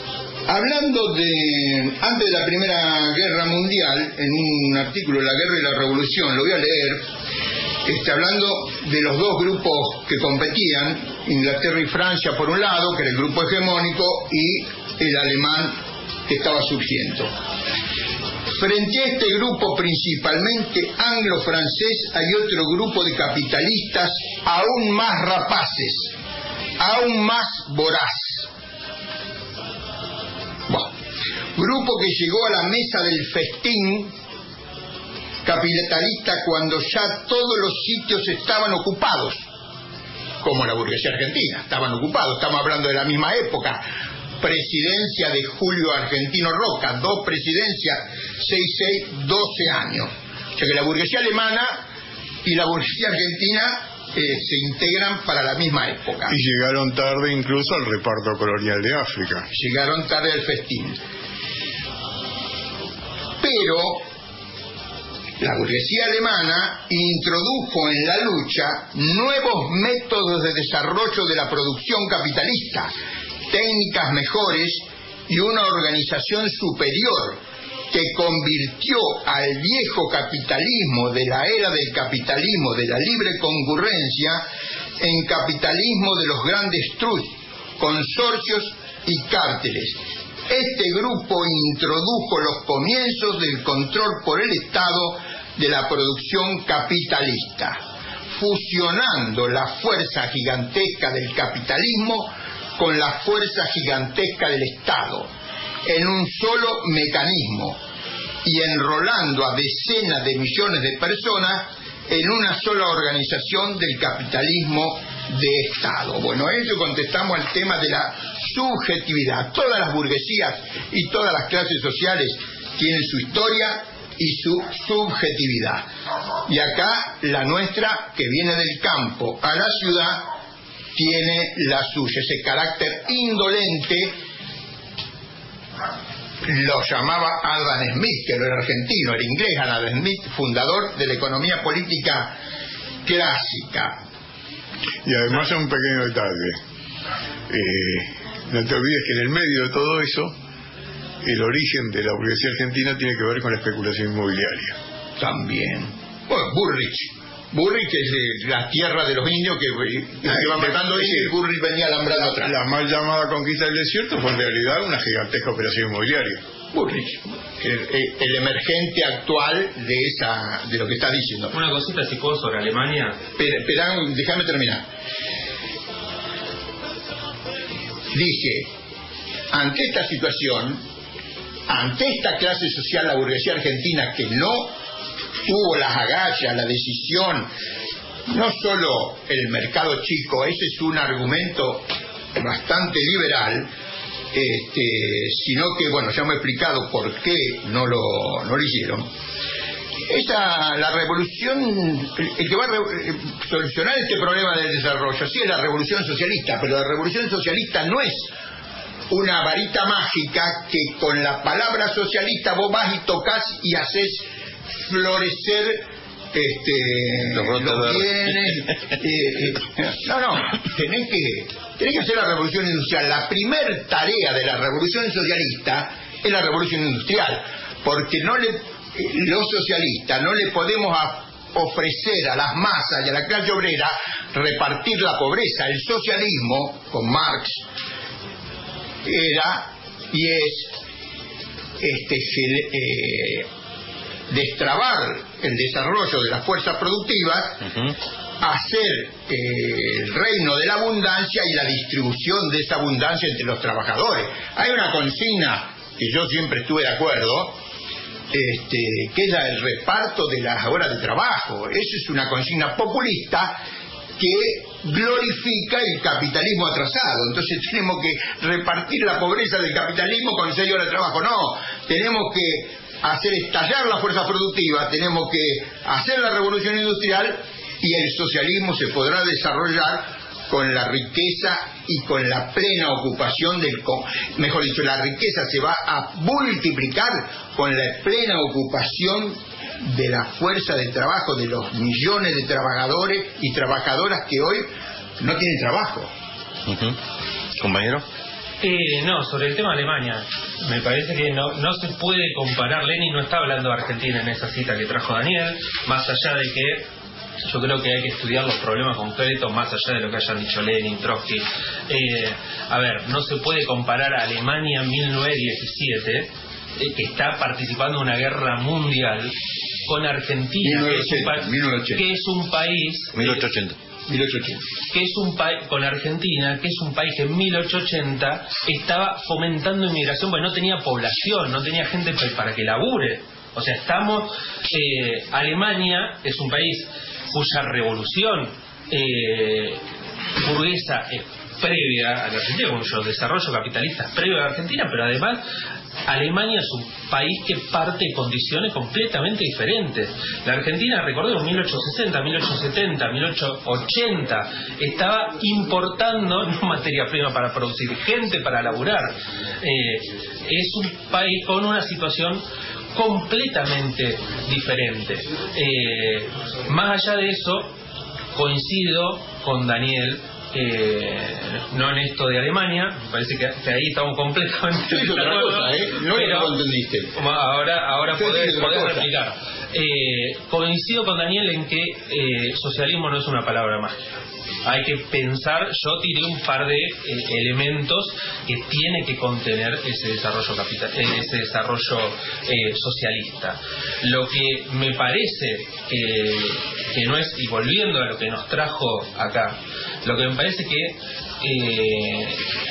Hablando de, antes de la Primera Guerra Mundial, en un artículo, La Guerra y la Revolución, lo voy a leer, está hablando de los dos grupos que competían, Inglaterra y Francia por un lado, que era el grupo hegemónico, y el alemán que estaba surgiendo. Frente a este grupo principalmente anglo-francés hay otro grupo de capitalistas aún más rapaces, aún más voraz. Grupo que llegó a la mesa del festín capitalista cuando ya todos los sitios estaban ocupados, como la burguesía argentina, estaban ocupados, estamos hablando de la misma época, presidencia de Julio Argentino Roca, dos presidencias, 6, 12 años. O sea que la burguesía alemana y la burguesía argentina eh, se integran para la misma época. Y llegaron tarde incluso al reparto colonial de África. Llegaron tarde al festín. Pero la burguesía alemana introdujo en la lucha nuevos métodos de desarrollo de la producción capitalista técnicas mejores y una organización superior que convirtió al viejo capitalismo de la era del capitalismo de la libre concurrencia en capitalismo de los grandes trust, consorcios y cárteles. Este grupo introdujo los comienzos del control por el Estado de la producción capitalista, fusionando la fuerza gigantesca del capitalismo con la fuerza gigantesca del Estado en un solo mecanismo y enrolando a decenas de millones de personas en una sola organización del capitalismo de Estado. Bueno, eso contestamos al tema de la subjetividad. Todas las burguesías y todas las clases sociales tienen su historia y su subjetividad. Y acá la nuestra, que viene del campo a la ciudad, tiene la suya, ese carácter indolente lo llamaba Adam Smith, que no era argentino, era inglés, Adam Smith, fundador de la economía política clásica. Y además un pequeño detalle. Eh, no te olvides que en el medio de todo eso, el origen de la burguesía argentina tiene que ver con la especulación inmobiliaria. También. Bueno, Burrich. Burrich es la tierra de los indios que, que va matando y el Burrich venía alambrando atrás. La mal llamada conquista del desierto fue en realidad una gigantesca operación inmobiliaria. Burrich, que es el, el emergente actual de esa de lo que está diciendo. Una cosita si puedo sobre Alemania. Espera, déjame terminar. Dice, ante esta situación, ante esta clase social, la burguesía argentina que no tuvo las agallas, la decisión, no solo el mercado chico, ese es un argumento bastante liberal, este, sino que, bueno, ya me he explicado por qué no lo, no lo hicieron. Esta, la revolución, el que va a re- eh, solucionar este problema del desarrollo, sí es la revolución socialista, pero la revolución socialista no es una varita mágica que con la palabra socialista vos vas y tocas y haces florecer este, Los los bienes. eh, eh, no, no, tenés que, tenés que hacer la revolución industrial. La primer tarea de la revolución socialista es la revolución industrial, porque no le, los socialistas no le podemos ofrecer a las masas y a la clase obrera repartir la pobreza. El socialismo, con Marx, era y es este, eh, destrabar el desarrollo de las fuerzas productivas, hacer eh, el reino de la abundancia y la distribución de esa abundancia entre los trabajadores. Hay una consigna que yo siempre estuve de acuerdo, este, que es reparto de las horas de trabajo. Eso es una consigna populista que glorifica el capitalismo atrasado. Entonces tenemos que repartir la pobreza del capitalismo con seis horas de trabajo. No, tenemos que hacer estallar la fuerza productiva, tenemos que hacer la revolución industrial y el socialismo se podrá desarrollar con la riqueza y con la plena ocupación del mejor dicho la riqueza se va a multiplicar con la plena ocupación de la fuerza de trabajo de los millones de trabajadores y trabajadoras que hoy no tienen trabajo. Compañero. Eh, no, sobre el tema de Alemania, me parece que no, no se puede comparar, Lenin no está hablando de Argentina en esa cita que trajo Daniel, más allá de que yo creo que hay que estudiar los problemas concretos más allá de lo que hayan dicho Lenin, Trotsky. Eh, a ver, no se puede comparar a Alemania 1917, eh, que está participando en una guerra mundial, con Argentina, que es, un pa- 1980. que es un país... eh, 1880. 1880 que es un país con Argentina, que es un país que en 1880 estaba fomentando inmigración, porque no tenía población, no tenía gente para que labure. O sea, estamos. eh, Alemania es un país cuya revolución eh, burguesa es previa a la Argentina, cuyo desarrollo capitalista es previo a la Argentina, pero además Alemania es un país que parte de condiciones completamente diferentes. La Argentina, recordemos, 1860, 1870, 1880, estaba importando materia prima para producir, gente para laburar. Eh, es un país con una situación completamente diferente. Eh, más allá de eso, coincido con Daniel. eh, no en esto de Alemania, me parece que, que ahí estamos completamente de acuerdo, ¿eh? No pero- lo entendiste. Ahora, ahora podés, podés replicar. Eh, coincido con Daniel en que eh, socialismo no es una palabra mágica. Hay que pensar, yo tiré un par de eh, elementos que tiene que contener ese desarrollo capital, eh, ese desarrollo eh, socialista. Lo que me parece que, no es, y volviendo a lo que nos trajo acá, lo que me parece que,